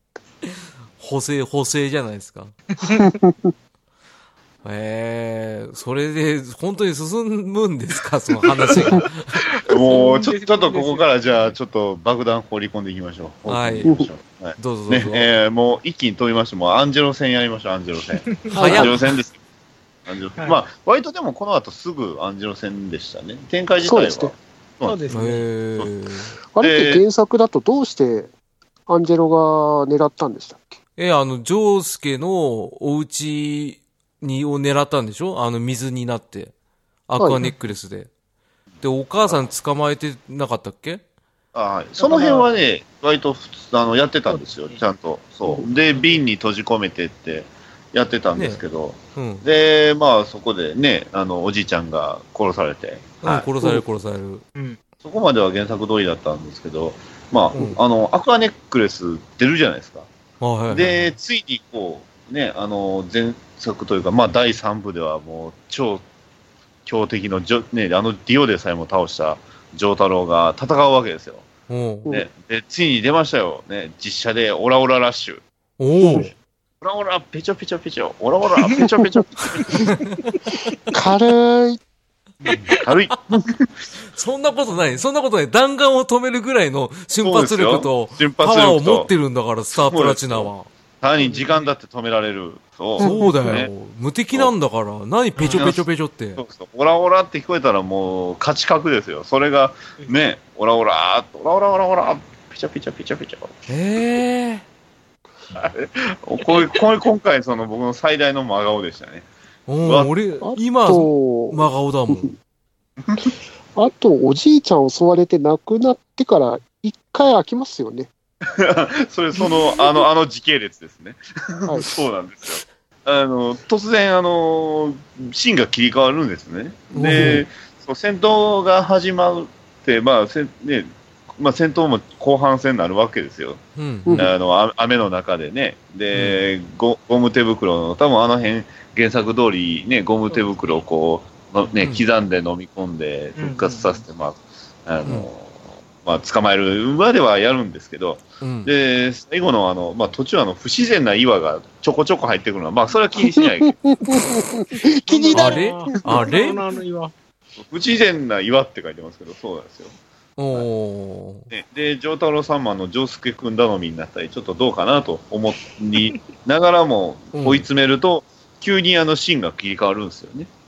補正、補正じゃないです か。ええそれで、本当に進むんですか、その話 が。もう、ちょちょっとここから、じゃあ、ちょっと爆弾放り込んでいきましょう。はい放り込んでいきましょうはいどうぞどうねぞ。えーもう一気に飛びまして、もうアンジェロ戦やりましょう、アンジェロ戦。アンジ早ェっロ戦ですよ。アンジェロ戦はいまあ、割とでもこの後すぐアンジェロ戦でしたね。展開自そう体ですねは。そうですね。えあれっえてー原作だとどうしてアンジェロが狙ったんでしたっけええ、あの、ジョースケのお家に、を狙ったんでしょあの、水になって。アクアネックレスで。で、お母さん捕まえてなかったっけあはい、その辺はね、割と普通あのやってたんですよ、ちゃんと。そうで、瓶に閉じ込めてってやってたんですけど、うん。で、まあ、そこでね、あのおじいちゃんが殺されて、うんはい殺される殺される。そこまでは原作通りだったんですけど、まうあ、んあのアクアネックレス出るじゃないですか。あはいはい。で、ついにこう、ね、あの前作というか、まあ、第3部ではもう、超強敵のジョ、ね、あのディオでさえも倒した丈太郎が戦うわけですよ。おううんね、でついに出ましたよ、ね、実写でオラオララッシュ。おうオラオラ、ペチョペチョペチョ、オラオラ、ペチョペチョ、 軽い。軽い。そんなことない。そんなことない。弾丸を止めるぐらいの瞬発力とそうですよ瞬パ発力とワーを持ってるんだから、スタープラチナは。単に時間だって止められる。そう。そうだよね。。無敵なんだから。何ペチョペチョペチョってそ。うそう。オラオラって聞こえたらもう、価値格ですよ。それが、ね、オラオラーっと、オラオラオラオラ、ピチャピチャピチャピチャ。ええおこれこれ今回、その僕の最大の真顔でしたね。ー。うわうん、俺あ、今、真と、顔だもん。あと、おじいちゃん襲われて亡くなってから、一回空きますよね。それ、その、あの、あの時系列ですね。はい。 そうなんですよ。あの、突然、あの、シーンが切り替わるんですね。うで、そう戦闘が始まって、まあ、せんね、まあ、戦闘も後半戦になるわけですよ。うん。うんあのあ雨の中でね、で、ゴゴム手袋の、多分あの辺、原作通り、ね、ゴム手袋をこう、のね、うん刻んで飲み込んで、復活させて、まあ、あの、まあ、捕まえるまではやるんですけど、うん。で、最後のあの、まあ、途中あの、不自然な岩がちょこちょこ入ってくるのは、まあ、それは気に しない。気にななるる。あれ そうなのよ不自然な岩って書いてますけど、そうなんですよ。おー。ね、で、丈太郎さんもあの、丈介君頼みになったり、ちょっとどうかなと思いながらもうん追い詰めると、急にあの、シーンが切り替わるんですよね。